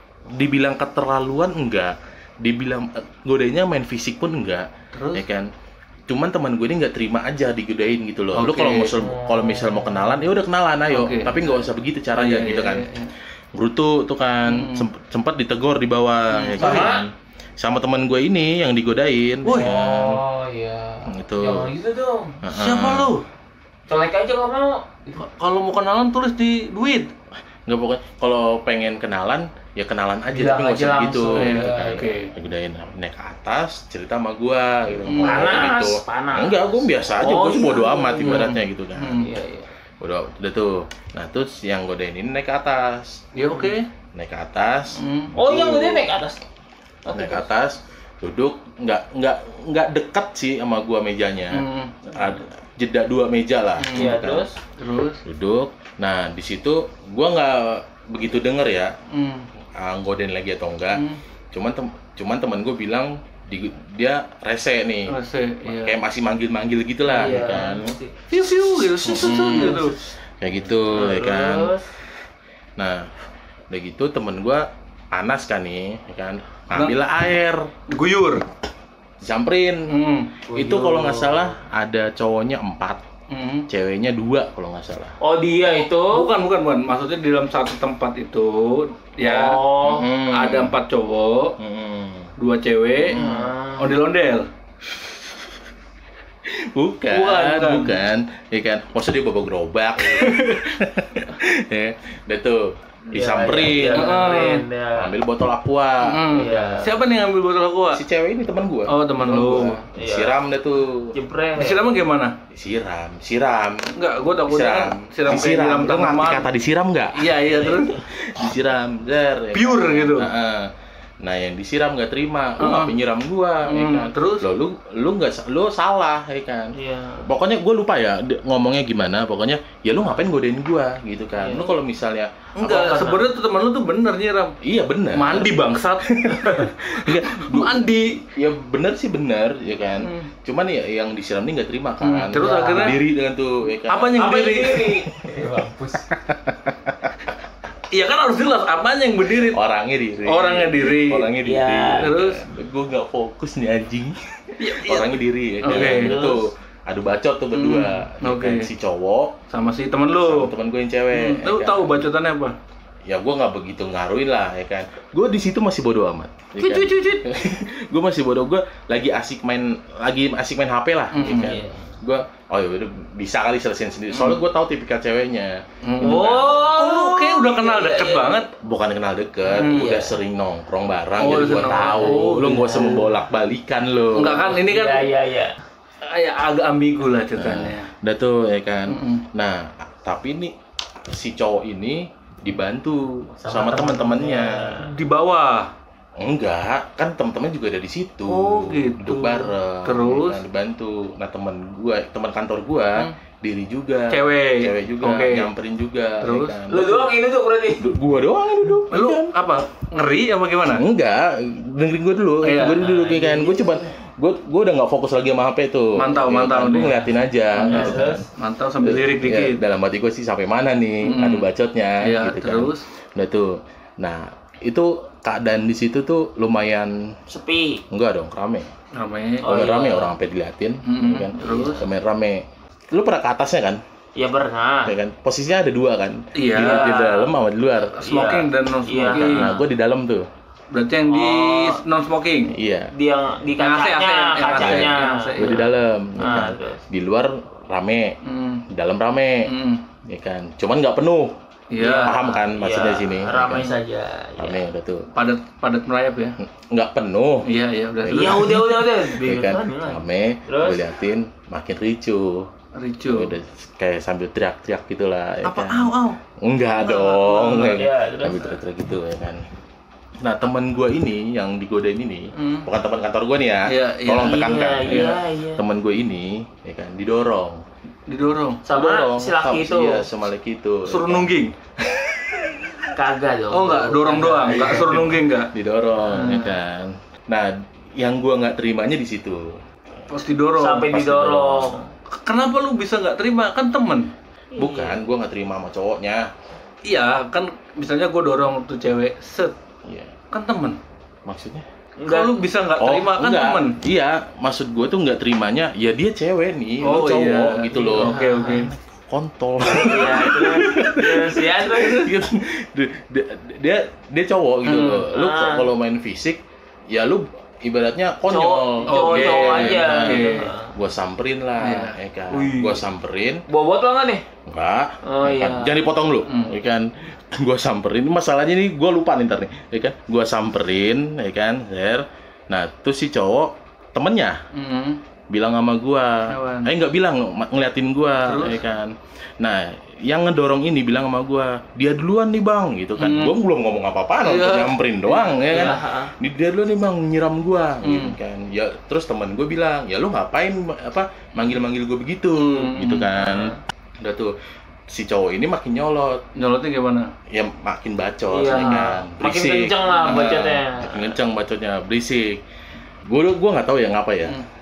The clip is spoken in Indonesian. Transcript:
dibilang keterlaluan enggak dibilang eh, godainnya main fisik pun enggak Terus? ya kan cuman teman gue ini nggak terima aja digodain gitu loh lu Oke. kalau misal kalau misal mau kenalan ya udah kenalan ayo Oke. tapi nggak usah begitu caranya Iya, gitu iya, kan iya, iya. Brutu tuh kan Hmm. semp- sempat ditegur di bawah Hmm. ya kan sama teman gue ini yang digodain Woi. ya kan. Oh iya. Itu. Jangan gitu dong. Siapa lu? Colek aja kalau mau. Kalau mau kenalan tulis di duit. nggak pokoknya kalau pengen kenalan ya kenalan aja Bilang tapi nggak usah gitu ya, gitu kan. Digodain naik ke atas cerita sama gua gitu Hmm. Panas, gitu. panas. enggak gua biasa aja Oh, gua iya. bodo amat Hmm. ibaratnya gitu kan Hmm. Iya iya. bodo udah tuh nah terus yang godain ini naik ke atas Ya oke. naik ke atas Hmm. Oh yang gede naik atas. Oke. naik ke atas duduk nggak nggak nggak dekat sih sama gua mejanya Hmm. ada jeda dua meja lah Hmm. gitu Iya kan. terus. Terus. duduk nah di situ gua nggak begitu denger ya Hmm. Ah, godain lagi atau enggak Hmm. cuman tem cuman teman gue bilang di, dia rese nih Rese, iya. kayak masih manggil-manggil gitu lah Iya. ya kan View view gitu, Hmm. gitu. kayak gitu ya kan nah udah gitu temen gue panas kan nih ya kan ambil air Guyur. disamperin Hmm. itu kalau nggak salah ada cowoknya empat Hmm. ceweknya dua kalau nggak salah Oh dia itu. Bukan, bukan, bukan. Maksudnya di dalam satu tempat itu ya Oh. Hmm. ada empat cowok, Hmm. dua cewek, Hmm. ondel-ondel. bukan, Bukan, bukan, bukan. ya kan? Maksudnya dia bawa gerobak, ya, udah tuh disamperin, Iya, disamperin, Ah. ya. ambil botol aqua, Hmm. Iya. Siapa nih ngambil botol aqua? si cewek ini teman gua, Oh, teman lu. Iya. Disiram dah tuh, Jepret. Disiramnya gimana? disiram, siram, Enggak, gua takutnya kan siram, siram kayak disiram, siram lu ngerti tanaman. kata disiram nggak? Iya, iya terus disiram, der, ya. pure gitu. Nah, nah, yang disiram nggak terima, lu Heeh. ngapain nyiram gua, ya Hmm, kan? terus? Lo, lu, lu nggak, lu salah, ya kan? Iya. Pokoknya gue lupa ya ngomongnya gimana. Pokoknya ya lu ngapain godain gua gitu kan? Iya. Lu kalau misalnya Enggak, Apa- sebenarnya tuh teman lu tuh bener nyiram. iya bener. Mandi bangsat. Enggak, gua- Mandi. ya bener sih bener ya kan. Hmm. Cuman ya yang disiram ini nggak terima kan. Hmm, terus Ya, akhirnya? berdiri dengan tuh ya kan. Apanya yang Apa yang berdiri? diri? Iya kan harus jelas apanya yang berdiri. Orangnya diri. Orangnya diri. Orangnya diri. Iya. Terus? gue nggak fokus nih anjing. Iya, iya. Orangnya diri ya kan. Oke. Itu adu bacot tuh berdua. Hmm, ya oke. kan? Si cowok Sama si temen sama lu. teman gue yang cewek. Hmm, Lu ya kan? tahu bacotannya apa? ya gue nggak begitu ngaruhin lah ya kan gue di situ masih bodoh amat ya Cuit, kan? gue masih bodoh gue lagi asik main lagi asik main hp lah ya Mm-mm. kan Iya. gue oh ya udah bisa kali selesaiin sendiri soalnya gue tahu tipikal ceweknya Hmm. Oh, Oh, lu kayak udah kenal iya, deket iya. banget. bukan kenal deket Hmm, udah iya. sering nongkrong bareng Oh, jadi gue tahu nongkrong. lu nggak Oh, usah iya. membolak balikan lo Enggak kan ini kan Iya, iya, iya. kayak agak ambigu lah ceritanya. udah tuh ya kan Mm-mm. nah tapi ini si cowok ini dibantu Sama sama, teman-temannya Di bawah. Enggak, kan teman-teman juga ada di situ. Oh, gitu. Duduk bareng. Terus? Nah, dibantu. Nah, teman gua, teman kantor gua, Hmm. Diri juga. Cewek. Cewek juga, Oke. nyamperin juga. Terus? ya kan. Lu doang ini tuh berarti. Du- Gua doang yang duduk. Lu ya kan. apa? Ngeri apa gimana? Enggak, dengerin gua dulu. Iya. Gua duduk ya kan. Gua coba gua gua udah nggak fokus lagi sama HP tuh. Mantau, Ya mantau kan. ngeliatin aja. Mantau. gitu kan. Mantau sambil lirik Ya, dikit. dalam hati gua sih sampai mana nih Mm-mm. adu bacotnya Iya, gitu kan. terus? Udah tuh. Nah, itu keadaan di situ tuh lumayan Sepi. enggak dong, rame. Namanya Oh, Rame iya. rame orang sampai diliatin, Mm-mm. ya kan? Terus? Rame rame. Lu pernah ke atasnya kan? Ya pernah. Ya kan? Posisinya ada dua kan? Iya. Di, di dalam sama di luar. smoking Iya. dan non smoking. Iya. Nah, gue di dalam tuh. Berarti yang di Oh. non smoking. Iya. Di yang di kacanya, AC, AC, kacanya. AC. Gue di dalam. ya Ah, kan? terus. Di luar rame, Hmm. di dalam rame, Hmm. ya kan? Cuman nggak penuh. Iya. Paham kan maksudnya Iya, sini? ya Ramai kan? saja. Rame Iya. udah tuh. Padat padat merayap ya. Nggak penuh. Iya, iya udah. Iya. Ya udah udah udah. Ya Bingung kan? Rame, Terus? gue liatin makin ricuh. Ricu. Udah kayak sambil teriak-teriak gitu lah. Ya Apa kan? au au? Enggak dong. Iya, ya kan? terus? Sambil teriak-teriak gitu ya kan. Nah temen gue ini yang digodain ini, Hmm. bukan teman kantor gue nih ya, Iya, iya. tolong tekankan. Iya, ya. iya, iya. Temen gue ini, ya kan, didorong. Didorong. Sama Didorong, si laki itu. Iya, sama laki itu. Suruh ya nungging. Kagak dong. Oh enggak, dorong doang, enggak suruh nungging enggak. Didorong, Hmm. ya kan. Nah, yang gue nggak terimanya di situ. Pas didorong. Sampai Pas didorong. Kenapa lu bisa nggak terima? Kan temen. Bukan, gue nggak terima sama cowoknya. Iya, kan misalnya gue dorong tuh cewek, set, Iya, kan temen. maksudnya? Kalau lu bisa nggak terima kan Oh, enggak. temen. Iya, maksud gue tuh nggak terimanya, ya dia cewek nih, lu Oh, cowok iya. gitu loh. Oke, oke. Kontol. Iya. Terus ya terus. Gitu. dia, dia, dia dia cowok gitu Hmm. loh. Lu Ah. kalau main fisik ya lu ibaratnya konyol. Cowok- Oke, aja. oke. Gua samperin lah, Iya. ya kan. Gua samperin, Bobot lo nggak nih? enggak. Oh, Kan, iya. Jangan dipotong lu, Hmm. ya kan. Gua samperin, masalahnya nih gua lupa nih ntar nih, ya kan. Gua samperin, ya kan, share. Nah, tuh si cowok temennya Hmm. bilang sama gua eh nggak bilang ma- ngeliatin gua Terus? ya kan nah yang ngedorong ini bilang sama gua dia duluan nih bang gitu kan Hmm. gua belum ngomong apa-apa Iya. untuk nyamperin doang ya kan Iya, ha. Di- dia duluan nih bang nyiram gua gitu Hmm. kan ya terus teman gua bilang ya lu ngapain apa manggil-manggil gua begitu Hmm. gitu kan udah tuh si cowok ini makin nyolot Nyolotnya gimana? ya makin bacot Iya. ya kan Makin kenceng lah Ah, bacotnya. makin kenceng bacotnya berisik gua gua nggak tahu ya ngapa ya Hmm.